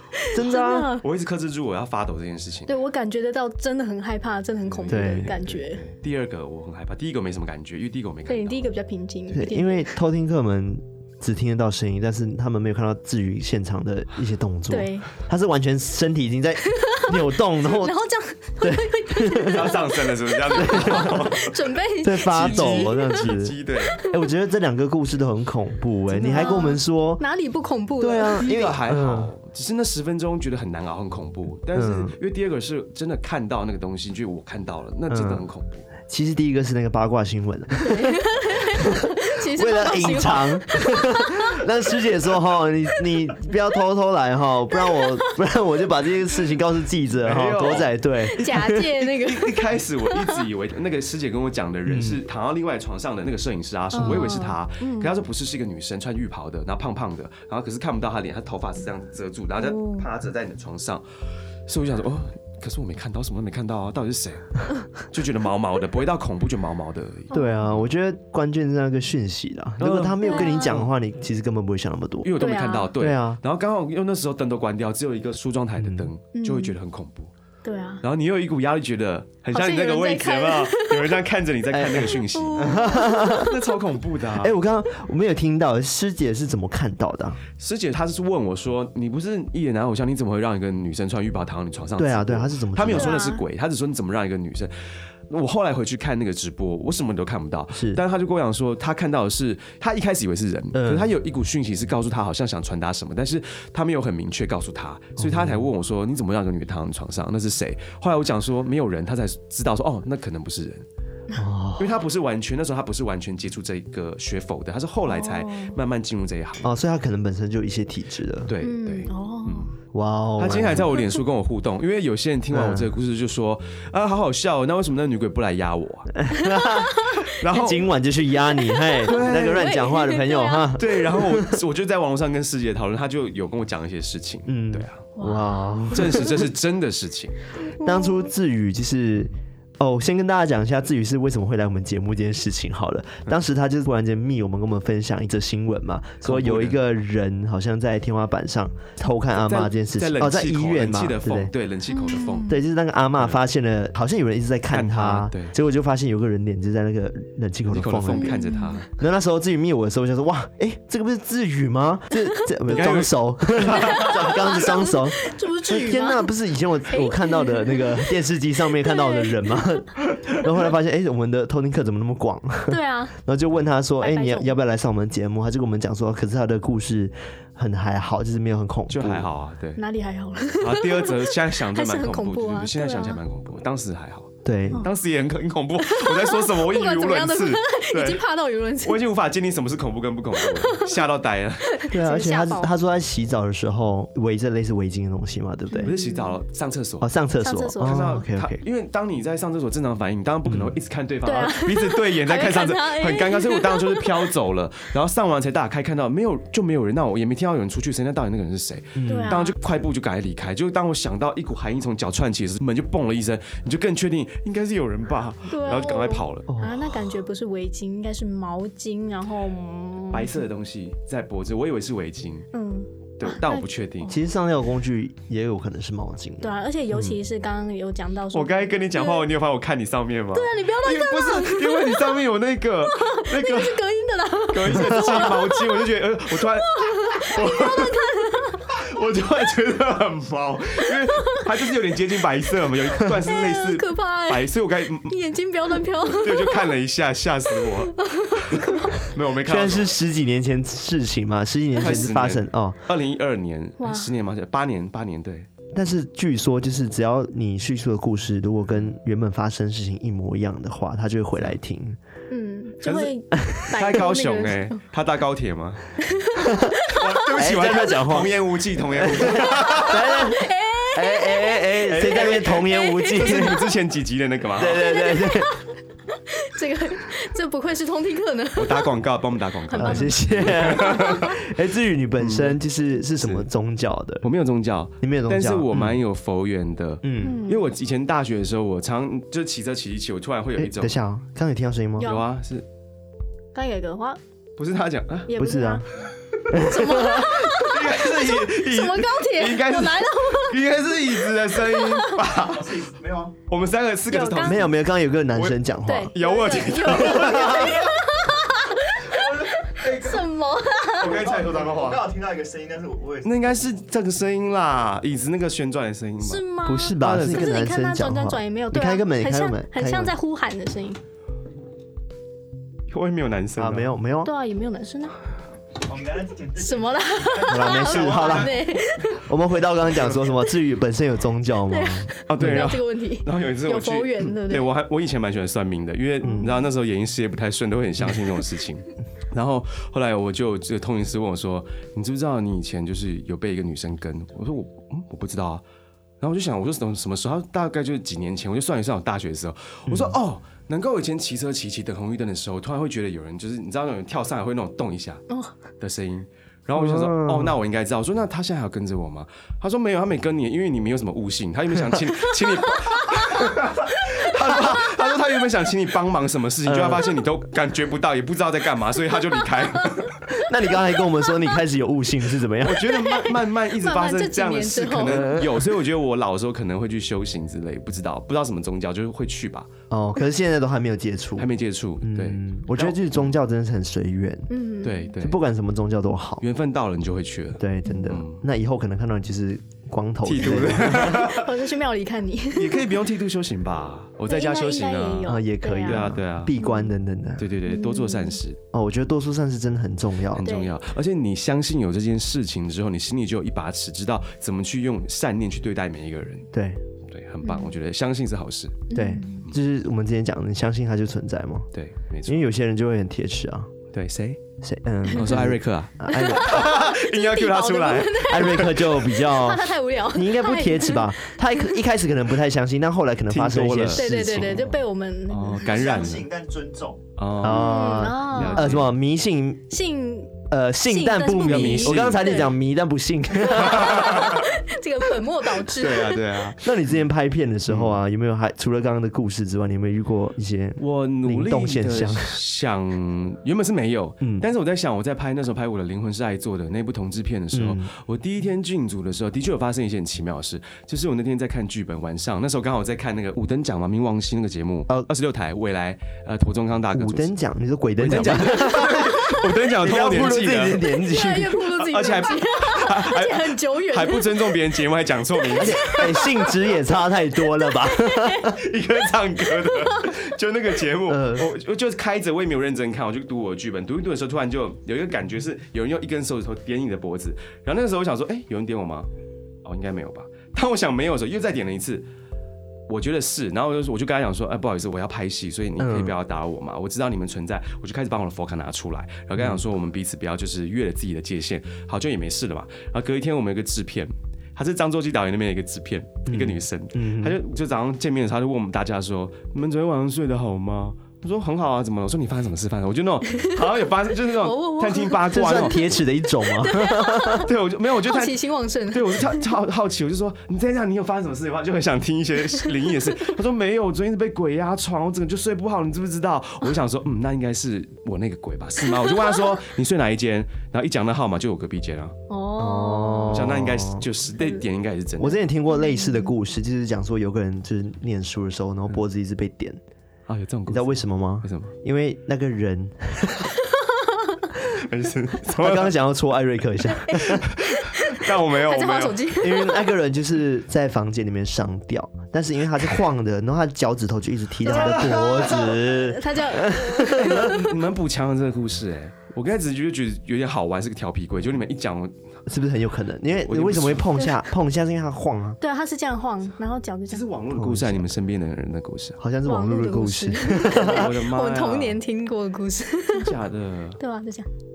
真的啊、的，我一直克制住我要发抖这件事情。对我感觉得到，真的很害怕，真的很恐怖对的感觉。对第二个我很害怕，第一个没什么感觉，因为第一个我没看对你到。第一个比较平静一对，点，因为偷听客们只听得到声音，但是他们没有看到志宇现场的一些动作，对，他是完全身体已 经在扭动，然后然后这样 要上升了，是不是？这 样子，准备在发抖这样鸡子。鸡对，哎、我觉得这两个故事都很恐怖哎、真的你还跟我们说，哪里不恐怖了？ 对啊，第因一为个还好，只是那十分钟觉得很难熬，很恐怖。但是嗯因为第二个是真的看到那个东西，就我看到了，那真嗯的很恐怖。其实第一个是那个八卦新闻，其实为是了放心隐藏， 让师姐说哈，你你不要偷偷来哈，不 然我不然我就把这件事情告诉记者没哈，有狗仔队。假借那个 一开始我一直以为那个师姐跟我讲的人是躺到另外床上的那个摄影师阿叔，我以为是他，可她说不是，是一个女生穿浴袍的，然后胖胖的，然后可是看不到她脸，她头发是这样子遮住，然后就趴着在你的床上，所以我就想说哦。可是我没看到，什么都没看到啊！到底 是谁？就觉得毛毛的，不会到恐怖，就毛毛的而哦已。对啊，我觉得关键是那个讯息啦。如果嗯他没有跟你讲的话，啊你其实根本不会想那么多因。为我都没看到，对对啊然后刚好又那时候灯都关掉，只有一个梳妆台的灯，就会觉得很恐怖。对 啊，然后你又有一股压力，觉得很像你那个位置，好有像有没人在有？有人这样看着你在看那个讯息，那超恐怖的、啊。哎、我刚刚我没有听到师姐是怎么看到的啊、师姐她是问我说：“你不是一眼男偶像，你怎么会让一个女生穿浴袍躺到你床上直播？”对啊，对啊，她是怎么知道？她没有说那是鬼，她只说你怎么让一个女生。我后来回去看那个直播，我什么都看不到。是但是她就跟我讲说，她看到的是，她一开始以为是人，嗯可是她有一股讯息是告诉她好像想传达什么，但是她没有很明确告诉她，所以她才问我说：“你怎么让一个女的躺到你床上？那是谁？”后来我讲说没有人，她才知道说哦，那可能不是人。哦因为她不是完全那时候她不是完全接触这个学否的，她是后来哦才慢慢进入这一行。哦，所以她可能本身就有一些体质的。对对嗯，，哦，哇哦，他今天还在我脸书跟我互动，因为有些人听完我嗯这个故事就说：“啊，好好笑哦，那为什么那女鬼不来压我啊、 然后今晚就去压你，嘿，那个乱讲话的朋友对啊哈。对，然后我我就在网络上跟师姐讨论，她就有跟我讲一些事情。嗯，嗯对啊，哇哦，证实这是真的事情。当初志宇就是。哦，先跟大家讲一下志宇是为什么会来我们节目这件事情好了。当时他就是突然间密我们，跟我们分享一则新闻嘛，说有一个人好像在天花板上偷看阿在妈这件事在情，哦，冷在气口医院冷嘛，气对的不对缝，？对，冷气口的嗯缝。对，就是那个阿嬷发现了，好像有人一直在看看她她，对结果就发现有个人脸就在那个冷气口冷的气口缝的嗯缝里。看着她，然后那时候志宇密我的时候，我就说哇，哎、这个不是志宇吗？这这不是该有装 熟，装刚刚是装熟。这不是至于吗？天呐，不是以前我哎我看到的那个电视机上面看到的人 吗？然后后来发现，哎、我们的偷听课怎么那么广？对啊，然后就问他说，哎、白白你要种要不要来上我们节目？他就跟我们讲说，哦可是他的故事很还好，就是没有很恐怖，就还。好啊。对，哪里还好了？然后第二则现在想着还是蛮很恐恐怖怖啊的，现在对啊想起来蛮恐怖，当时还好，对，当时也很很恐怖。我在说什么？我一不管语无怎么样伦都次。已经对，怕到舆论我已经无法鉴定什么是恐怖跟不恐怖了，吓到呆了。对啊，而且他吓爆他说他洗澡的时候围着类似围巾的东西嘛，对不对不？是洗澡了，上厕所哦，。上厕所上厕，所哦看到 OK 他 OK，，因为当你在上厕所正常反应，你当然不可嗯能会一直看对方，对啊然后彼此对眼在看上厕，还会看他欸很尴尬，所以我当然就是飘走了。然后上完才打开，看到没有就没有人，那我也没听到有人出去声，那到底那个人是谁？对啊当然就快步就赶快离开。就当我想到一股寒意从脚窜起的时候，门就嘣了一声，你就更确定应该是有人吧，对啊然后就赶快跑了。啊，那感觉不是围巾，应该是毛巾，然后嗯白色的东西在脖子，我以为是围巾，嗯，对，但我不确定。哦其实上吊工具也有可能是毛巾。对啊，而且尤其是刚刚有讲到说，我刚才跟你讲话，你有发现我看你上面吗？对啊，你不要乱啊不是，因为你上面有那 个那个是隔音的啦，隔一阵金毛巾，我就觉得，呃，我 突然， 我我突然觉得很毛，因为它就是有点接近白色嘛，有一段是类似很可怕哎、白色，我该嗯你眼睛不要乱飘。对，就看了一下，吓死我。 没有，我没虽看然到。是十几年前事情嘛，十几年前是发生哦，二零一二年，哇十年吗？八年，八年，对，但是据说就是只要你叙述的故事如果跟原本发生的事情一模一样的话，他就会回来听。嗯，就会他摆在脱高那雄个哎、他搭高 铁吗？哇对不起，哎我还在那讲话童言无忌，童言 无忌，哎哎哎哎，谁在那边童言无忌？这是对 你们之前几集的那个吗？对对对，这哎个，这不愧是通听课呢。我打广告，帮我们打广告。好谢谢。哎，至于你本身就是是什么宗教的？我没有宗教，你没有宗教但是我蛮有佛缘的，嗯，因为我以前大学的时候，我常就骑车骑一骑，我突然会有哎，一种等一下哦，刚刚有听到声音吗？有有啊，是刚有一个花，不是他讲啊？也不是是啊，是椅什么高铁？应该是我来了，应该是椅子的声音吧？没有啊， 我们三个四个有是同刚没有没有，刚刚有个男生讲话对，有我有听到， 什么？我刚才差点说脏话我刚好听到一个声音，但是我我也是那应该是这个声音啦，椅子那个旋转的声音吧？是吗？不是吧？可是一啊可个是你男看他生转讲转话。转也没有，你对啊开个门，你很开个像门，很像在开个呼喊的声音。外面有男生门啊，没有没有啊，对啊，也没有男生啊， 我们刚才简直什么啦？啊好了没事， 好了。 我们回到刚刚讲说什么？至于本身有宗教吗？哦，对，没然有后这个问题。然后有一次我有去，佛缘，对不对？我还我以前蛮喜欢算命的，因为你知道那时候演艺事业不太顺，都会很相信这种事情。然后后来我就这个通灵师问我说：“你知不知道你以前就是有被一个女生跟？”我说我：“嗯，我不知道啊。”然后我就想，我说什么什么时候？大概就是几年前，我就算一算我大学的时候，我说、哦，能够我以前骑车骑骑等红绿灯的时候，我突然会觉得有人就是你知道那种跳上来会那种动一下哦的声音。然后我就想说，哦，那我应该知道。我说，那他现在还要跟着我吗？他说没有，他没跟你，因为你没有什么悟性。他有没有想请 请你他说他说他原本想请你帮忙什么事情，就他发现你都感觉不到，也不知道在干嘛，所以他就离 开了。那你刚才跟我们说你开始有悟性是怎么样我？觉得慢慢慢一直发慢慢这生几这样的年事，之可后能有，所以我觉得我老的时候可能会去修行之类，不知道不知道什么宗教，就是会去吧，哦，可是现在都还没有接触还。没接触。对嗯，我觉得就是宗教真的是很随缘，嗯，对对，不管什么宗教都好。缘分到了你就会去了。对，真的。那以后可能看到你就是光头剃之度类的我就去庙里看你。也可以不用剃度修行吧，我在家修行应该应该也有啊。啊，也可以对啊对啊，闭关等等的。对对对，多做善事哦，我觉得多说善事真的很重要很。重对要，而且你相信有这件事情之后，你心里就有一把尺，知道怎么去用善念去对待每一个人。对对，很棒，我觉得相信是好事。嗯对，就是我们之前讲的，你相信它就存在吗？对，没错因。为有些人就会很铁齿啊。对，谁？谁？嗯， 我说艾 瑞克啊，啊艾瑞 硬要 Q 他出来。艾瑞克就比 较怕，他太无聊。哦你应该不铁齿吧？他一一开始可能不太相信，但后来可能发生一听多些了事 对情。对对对，就被我们哦，感染相了信但尊重， 哦，啊，啊了呃，什么迷信信呃，信信但但不不迷迷。信我刚才就对讲迷但不信。这个本末倒置。对啊，对啊。 那你之前拍片的时候啊，有没有还除了刚刚的故事之外，你有没有遇过一些？我努灵力动现的象想，原本是没有，嗯但是我在想，我在拍那时候拍我的《灵魂是爱做的》那部同志片的时候，嗯我第一天进组的时候，的确有发生一些很奇妙的事，就是我那天在看剧本，晚上那时候刚好在看那个五等奖嘛，冥王星那个节目哦，二十六台，未来呃陀中康大哥五主持等，奖，你说鬼灯奖五等吧？五等 奖你通不要暴过年露自纪己的的，年 纪 越。来越暴露自己的而且还不年纪，而且很久远。 还不尊重别人节目，还讲错名字。哎，性质也差太多了吧？ 一个唱歌的，就那个节目，嗯我我就是开着，我也没有认真看，我就读我的剧本，读一读的时候，突然就有一个感觉是有人用一根手指头点你的脖子，然后那个时候我想说，哎、有人点我吗？哦，应该没有吧。当我想没有的时候，又再点了一次。我觉得是，然后我就我就跟他讲说，哎、不好意思，我要拍戏，所以你可以不要打扰我嘛。我知道你们存在，我就开始把我的佛卡拿出来，然后跟他讲说，我们彼此不要就是越了自己的界限，好就也没事了嘛。然后隔一天，我们有一个制片，她是张作骥导演那边的一个制片，嗯一个女生，她就就早上见面的时候，她就问我们大家说，你们昨天晚上睡得好吗？我说很好啊，怎么了？我说你发生什么事？发生什么我就那种好像有发生，就是那 我我种我探听八这卦那算 种。铁齿的一种 吗？对，我就没有，我就好探奇心旺盛。对，我就超好好奇，我就说你在那，你有发生什么事的话，就很想听一些灵异的事。他说没有，我昨天是被鬼压床，我整个就睡不好，你知不知道？我就想说，嗯，那应该是我那个鬼吧，是吗？我就问 他说你睡哪一间，然后一讲那号码就有隔壁间啊，哦，我想那应该是就是那点应该也是真哦我的之前听过类似的故事，就是讲说有个人就是念书的时候，然后脖子一直被点，啊，有这种你故知事道为什么吗为？什么？因为那个 人，没事，怎他么刚了刚想要戳艾瑞克一下，但我没有，还我在哦没划手有。机。 因为那个人就是在房间里面上吊，但是因为他是晃的，然后他的脚趾头就一直踢到他的脖 子，他叫 你们补强了这个故事哎、我刚开始就觉得有点好玩，是个调皮鬼，就你们一讲我是不是很有可能？因为我你有点为什么会碰一下？碰一下是因为他晃啊，对啊，他是这样晃，然后脚就这这是样。网络的故事，还啊是你们身边的人的故事啊？好像是网络的故事。我的哎妈呀！我们童年听过的故事， 真假 的。对啊吧？就这样。